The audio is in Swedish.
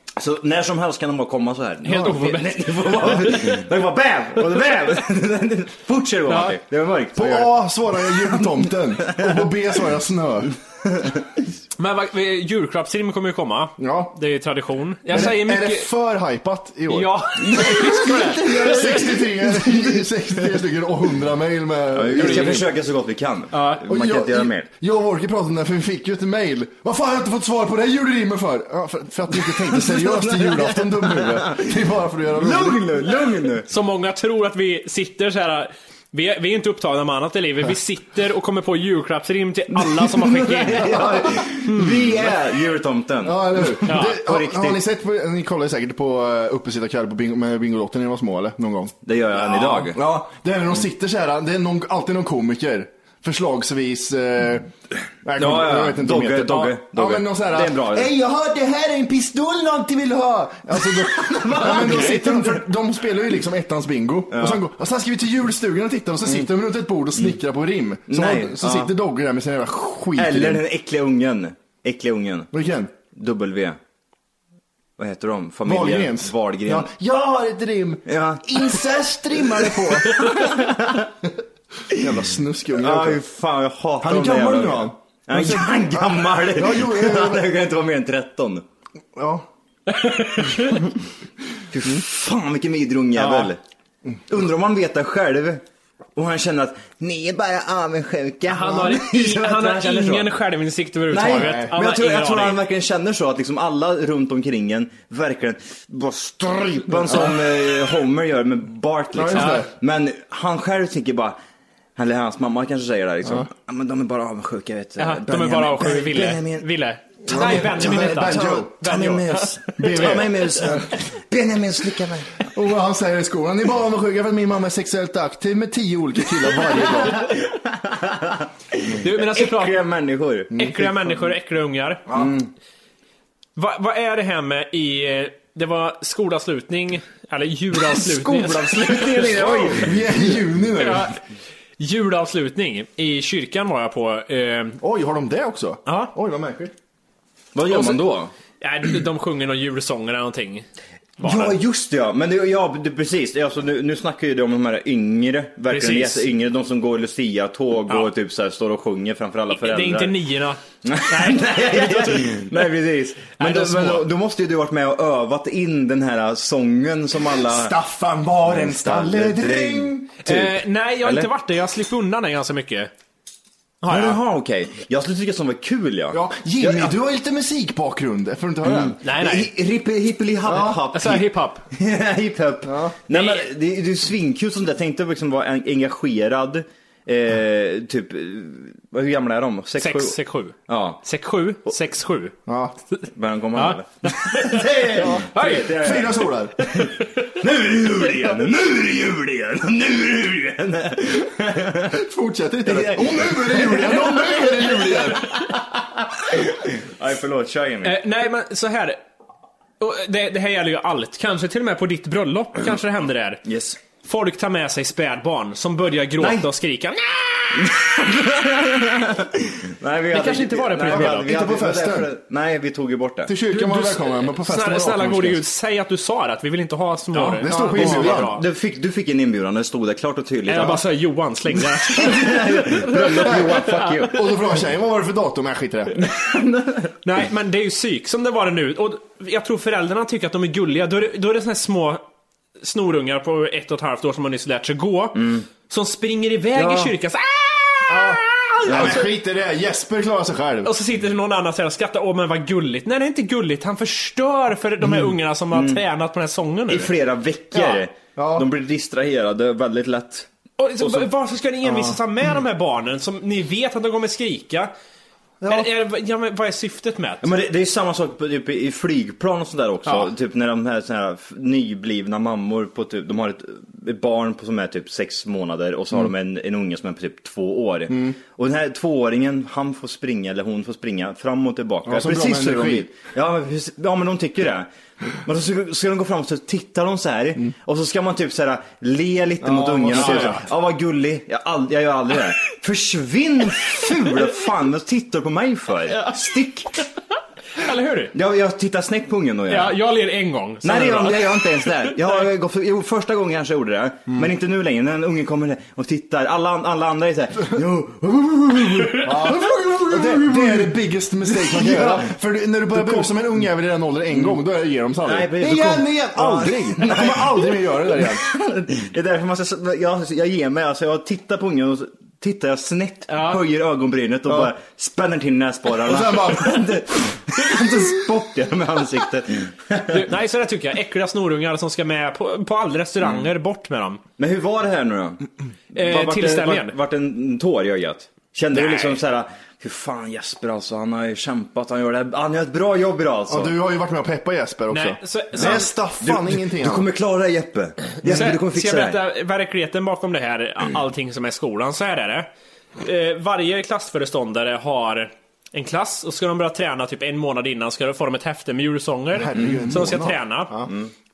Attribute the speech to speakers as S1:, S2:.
S1: Så när som helst kan de bara komma så här.
S2: Helt oförberett.
S1: Det var bara, det var BAM! Och det BAM! Fort ska det gå
S2: Ja.
S1: Matti. Det var mörkt.
S3: På A svarar jag jultomten och på B svarar jag snö.
S2: Men vad- eh, julklappsrim kommer ju komma.
S3: Ja.
S2: Det är ju tradition. Jag
S3: Är det,
S2: säger
S3: är det
S2: mycket...
S3: för hypat i år?
S2: Ja, visst var det.
S3: 63, 63 stycken och 100 mejl med...
S1: Vi ska försöka så gott vi kan. Man kan inte göra mer.
S3: Jag och Orke pratade om det, här, för vi fick ju ett mail. Vad fan har jag inte fått svar på det här julrimmet för? Ja, för? För att du inte tänkte seriöst i julafton, dumhuvud. Det är bara för att göra roligt.
S1: Lugn nu, lugn nu!
S2: Så många tror att vi sitter så här Vi är, vi är inte upptagna med annat i livet. Vi sitter och kommer på julklappsrim till alla som har skickat in. Mm.
S1: Vi är jultomten.
S3: Ja, eller hur?
S2: Ja,
S3: det,
S1: på
S3: har,
S1: riktigt.
S3: har ni sett, på, ni kollar säkert på eh, Uppesittarkväll på bingo, med Bingolotten när ni var små eller? Någon gång?
S1: Det gör jag än idag.
S3: Ja, det är när de sitter så här, det är någon, alltid någon komiker. Förslagsvis... Eh, nej, jag kommer-
S1: ja, ja.
S3: jag vet inte vad de
S1: Dogge,
S3: heter.
S1: Dogge,
S3: ja,
S1: Dogge.
S3: Ja, men någon så här,
S1: Det är en bra-
S3: Hej, jag hörde det här är en pistol någonting vill ha! Alltså, då, ja, men då sitter de, för de spelar ju liksom ettans bingo. Och, sen går, och sen ska vi till julstugan och titta och så sitter de runt ett bord och snickrar på rim. Så,
S1: Mm. Nej,
S3: så
S1: ja.
S3: sitter Dogge där med sin jävla skit.
S1: Eller den äckliga ungen. Äckliga ungen.
S3: Vilken?
S1: W. Vad heter de? Familjen?
S3: Wahlgrens.
S1: Wahlgren.
S3: Ja, jag har ett rim.
S1: Ja.
S3: Incest rimmar det på. Jävla snuskunge.
S1: Ja, fy fan jag hatar
S3: Han är
S1: de där
S3: gammal
S1: jävla
S3: nu,
S1: ungarna.
S3: han.
S1: Han är han gammal!
S3: Ja, jo, jo, jo.
S1: Han kan inte vara mer än 13.
S3: Ja.
S1: Fy fan vilken vidrig ungjävel. Undrar om han vet det själv. Och han känner att ni är bara avundsjuka.
S2: Han har, i, han har ingen självinsikt
S1: Nej,
S2: överhuvudtaget.
S1: men
S2: Han
S1: jag
S2: har
S1: tror,
S2: ingen
S1: jag tror
S2: aning.
S1: han verkligen känner så att liksom alla runt omkring en verkligen bara strypan som eh, Homer gör med Bart liksom.
S3: just det.
S1: Men han själv tänker bara, eller hans mamma kanske säger det här, liksom. Ja. Men de är bara avundsjuka vet du.
S2: Ja, de är
S1: Benjamin-
S2: bara avskyr
S1: Ben-
S2: Ville.
S1: Benjamin-
S2: Ville. Nej, Benjamin
S1: Ta-
S2: hette han.
S1: ta- Ta mig
S2: Benjo.
S1: mus.
S3: BV.
S1: Ta mig musen. Benjamin slicka mig.
S3: Och vad han säger i skolan, ni är bara avundsjuka för att min mamma är sexuellt aktiv med tio olika killar varje dag.
S2: Du, men alltså, klart,
S1: Äckliga människor. Mm.
S2: äckliga människor, äckliga ungar. Va- Vad är det här med i... eh, Det var skolavslutning, eller julavslutning.
S1: Skolavslutningen, oj.
S3: Vi är i juni nu.
S2: Ja, julavslutning. I kyrkan var jag på. Eh,
S3: Oj, har de det också?
S2: Ja.
S3: Oj, vad märkligt.
S1: Vad gör man då?
S2: nej, de- äh, de sjunger någon julsånger eller någonting. Var
S1: Ja
S2: det.
S1: just det ja, men det, ja, det, precis. Alltså, nu, nu snackar ju du om de här yngre, verkligen
S2: Precis.
S1: jätteyngre, de som går Lucia-tåg
S2: Ja.
S1: och typ så här, står och sjunger framför alla
S2: det
S1: föräldrar.
S2: är inte niorna.
S1: Nej, nej, nej precis. Men,
S2: Nej, de
S1: då, men
S2: små.
S1: då, då måste ju du varit med och övat in den här sången som alla...
S3: Staffan var en stalledräng.
S1: Typ.
S2: Eh, nej, jag har
S1: Eller?
S2: inte varit där. Jag har slippt undan den ganska mycket.
S1: Ja,
S2: Har jag.
S1: Jaha okej. Jag skulle tycka som var kul ja.
S3: Ja, Mm. Jimmy, du har ju lite musikbakgrund. Får du inte höra den?
S2: Nej, nej.
S1: Hi- Hipp, hippeli happ happ.
S2: Alltså hiphop.
S1: Hiphop. Nej men det, det är ju svinkul sånt där. Tänk dig att liksom vara en, engagerad. Eh, typ, eh, hur gamla är de? Sex, sju?
S2: Sex, sex, sju.
S1: Ja,
S2: Sex, sju, sex, sju.
S3: Ja.
S1: börjar de komma
S2: Ja.
S1: här eller? ja.
S2: Hej!
S3: Fyra solar.
S1: Nu är det jul igen, nu är det jul igen, nu är det jul igen.
S3: Fortsätter inte. Åh, nu är det jul igen. Åh, nu är det jul igen.
S1: Nej förlåt, kör Jimmy.
S2: Eh, nej, men så här. Och Det, det här gäller ju allt. Kanske till och med på ditt bröllop kanske det hände där.
S1: Yes.
S2: Folk tar med sig spädbarn som börjar gråta
S1: Nej.
S2: och skrika.
S1: Nej, vi
S2: Det kanske inte var det på ditt bröllop.
S1: vi hade-
S3: Inte på festen.
S1: därför- Nej, vi tog ju bort det.
S3: Till kyrkan var
S2: Du-
S3: du välkommen, men på festen var
S2: snälla,
S3: du
S2: snälla gode
S3: avundsjuk.
S2: gud, säg att du sa det, att vi vill inte ha små.
S3: Ja, det står på inbjudan.
S2: bra.
S1: Du fick, du fick en inbjudan, det stod där klart och tydligt.
S2: Jag bara säger Johan, släng det.
S1: Bröllop Johan, fuck you.
S3: Och då frågade tjejen, vad var det för datum? Jag skiter i det.
S2: Nej, men det är ju psyk som det var det nu. Och jag tror föräldrarna tycker att de är gulliga. Då är det, då är det såna här små snorungar på ett och ett halvt år som har nyss lärt sig gå. Som springer iväg i kyrkan så, "Ah!"
S3: Ja, men
S2: Alltså,
S3: skit i det. Jesper klarar sig själv.
S2: Och så sitter någon annan så här och skrattar. Åh, men vad gulligt. Nej, det är inte gulligt. Han förstör för de här ungarna som har tränat på den här sången nu.
S1: I flera veckor.
S2: Ja.
S3: Ja.
S1: De blir distraherade väldigt lätt.
S2: Och så, Mm. varför ska ni envisas ha med de här barnen som ni vet att de kommer skrika? Ja. Är, är, ja, men vad är syftet med
S1: Ja, men det, det är samma sak på, typ, i flygplan och sådär också.
S2: Ja.
S1: Typ när de här, såna här f- nyblivna mammor på typ, de har ett, ett barn på, som är typ sex månader och så har de en, en unge som är på typ två år. Och den här tvååringen, han får springa eller hon får springa fram och tillbaka.
S3: Ja, så bra med
S1: hur de
S3: energi.
S1: vill. Ja, men precis- ja men de tycker det. Men då ska, ska de gå fram och så tittar de så här och så ska man typ så här le lite mot ungen och
S3: vad
S1: typ så
S3: söt.
S1: här, ja vad gullig, jag, ald- jag gör aldrig det. Försvinn ful fan, vad tittar du på mig för? Stick!
S2: det? Eller hur?
S1: Jag, jag tittar snett på ungen och gör
S2: Ja,
S1: det.
S2: jag ler en gång. sen
S1: Nej det
S2: är
S1: gör
S2: det
S1: jag,
S2: bra.
S1: jag gör inte ens det. Jag har gått för, jo, första gången kanske jag gjorde det,
S3: Mm.
S1: men inte nu längre. När en unge kommer där och tittar, alla, an- alla andra är såhär jo. oh,
S3: Ja. Och Det, det är the biggest mistake man kan
S1: Ja.
S3: göra. För du- när du börjar busa med en unge över i den åldern en gång, då ger de sig aldrig.
S1: Nej, precis. Då
S3: igen,
S1: kom-
S3: igen,
S1: Ja.
S3: aldrig. Jag kommer aldrig mer göra det där igen.
S1: Det är därför man ska, jag, jag ger mig alltså. Jag tittar på ungen och så tittar jag snett, höjer ögonbrynet och
S3: Ja.
S1: bara spänner till näsborrarna.
S3: Och sen bara-
S1: Sen spottar jag med ansiktet.
S2: Du, nej, så det tycker jag. Äckliga snorungar som ska med på, på alla restauranger. Bort med dem.
S1: Men hur var det här nu då?
S2: Eh,
S1: Var- Mm. vart det-
S2: tillställningen.
S1: Vart, vart en tår i ögat? Kände du
S2: Nej.
S1: liksom såhär, hur fan Jesper alltså, han har ju kämpat, han gör det här, han gör ett bra jobb idag alltså.
S3: Ja, du har ju varit med och peppat Jesper också.
S2: Nej, så- så-
S3: Nej, staffan
S1: du,
S3: ingenting.
S1: Du
S3: annat.
S1: kommer klara det
S2: Mm.
S1: Jeppe. Jeppe,
S2: Sen
S1: du kommer fixa
S2: ska
S1: det
S2: jag
S1: här. Mm.
S2: berätta verkligheten bakom det här, a- allting som är skolan. Så här är det. Eh, varje klassföreståndare har en klass och ska de börja träna typ en månad innan ska de få dem ett häfte med djursånger
S3: Herregud, en
S2: som de ska
S3: månad.
S2: träna.
S1: Mm.